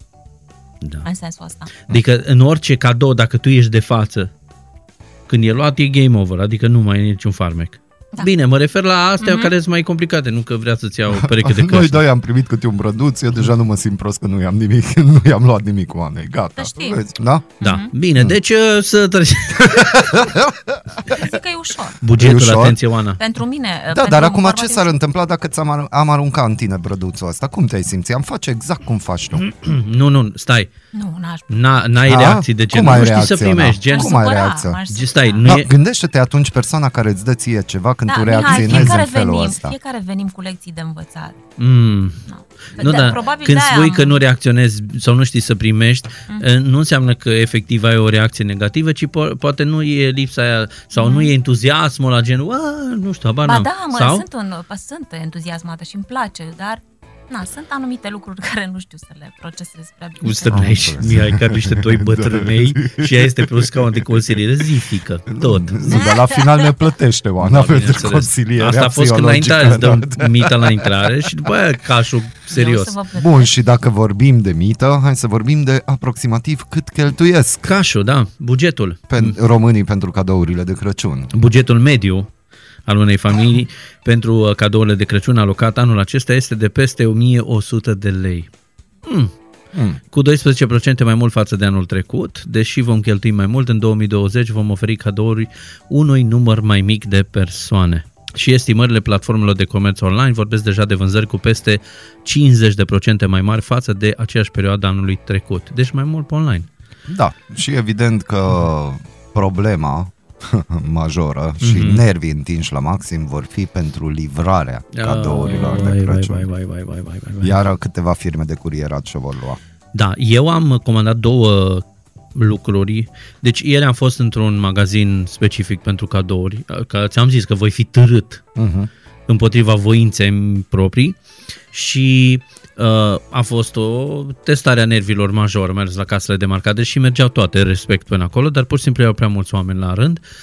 Da. în sensul ăsta. Adică în orice cadou, dacă tu ești de față, când e luat, e game over, adică nu mai e niciun farmec. Da. Da. Mhm. Bine, mă refer la astea mm-hmm. care sunt mai complicate, nu că vrea să-ți iau o pereche de Noi da. căști. doi am primit câte un brăduț, eu deja nu mă simt prost că nu i-am nimic, nu i-am luat nimic cu oameni, Să gata. știi. Mhm. Vezi, da? Da, bine, deci uh, să treci Zic că e ușor. bugetul, E ușor. atenție Oana. Pentru mine... Da, pentru dar acum bărbații- ce s-ar întâmpla dacă ți-am ar- am aruncat în tine brăduțul ăsta? Cum te-ai simți? Am face exact cum faci tu. Nu, nu, stai, Nu, n-aș... N-a- n-ai Da? reacții de Cum genul, ai nu știi să reacționa? primești, gen, M-aș Cum ai supăra, reacția? m-aș Gen, stai, supăra. nu Da, e- gândește-te atunci persoana care îți dă ție ceva când tu Da, Mihai, reacționezi în fiecare felul venim, ăsta. Fiecare venim cu lecții de învățat. Mm. No. Nu, da, probabil când de-aia spui am- Mhm. că nu reacționezi sau nu știi să primești, mm. nu înseamnă că efectiv ai o reacție negativă, ci po- poate nu e lipsa aia sau mm. nu e entuziasmul la genul, "A, nu știu, ba, Mhm. Ba n-am." da, mă, sau? sunt, un, bă, sunt entuziasmată și îmi place, dar na, sunt anumite lucruri care nu știu să le procesez prea bine. Cum stătești, Am Da. Mihai, ca niște doi bătrânei și ea este pe un scaun de consiliere zifică, tot. Da, Nu, Da, dar la final ne plătește, Oana, pentru Bineînțeles. consiliere Asta a fost când la psihologică, intrare, îți da. dăm mita la intrare și după aia cașul Eu o serios. să vă plătesc. Bun, și dacă vorbim de mită, hai să vorbim de aproximativ cât cheltuiesc Cașul, da, bugetul. pe românii pentru cadourile de Crăciun. Bugetul mediu al unei familii pentru uh, cadourile de Crăciun alocat anul acesta este de peste 1100 de lei. Mm. Mm. Cu 12% mai mult față de anul trecut, deși vom cheltui mai mult, în 2020 vom oferi cadouri unui număr mai mic de persoane. Și estimările platformelor de comerț online vorbesc deja de vânzări cu peste 50% mai mari față de aceeași perioadă a anului trecut. Deci mai mult pe online. Da, și evident că problema majoră și Mhm. nervii întinși la maxim vor fi pentru livrarea cadourilor de Ah, Vai, Crăciun. vai, vai, vai, vai, vai, vai. Iar câteva firme de curierat și vor lua. Da, eu am comandat două lucruri. Deci ieri am fost într-un magazin specific pentru cadouri, că ți-am zis că voi fi târât Uh-huh. împotriva voinței proprii și uh, a fost o testare a nervilor majoră, mai ales la casele de marcade și mergeau toate respect până acolo, dar pur și simplu erau prea mulți oameni la rând.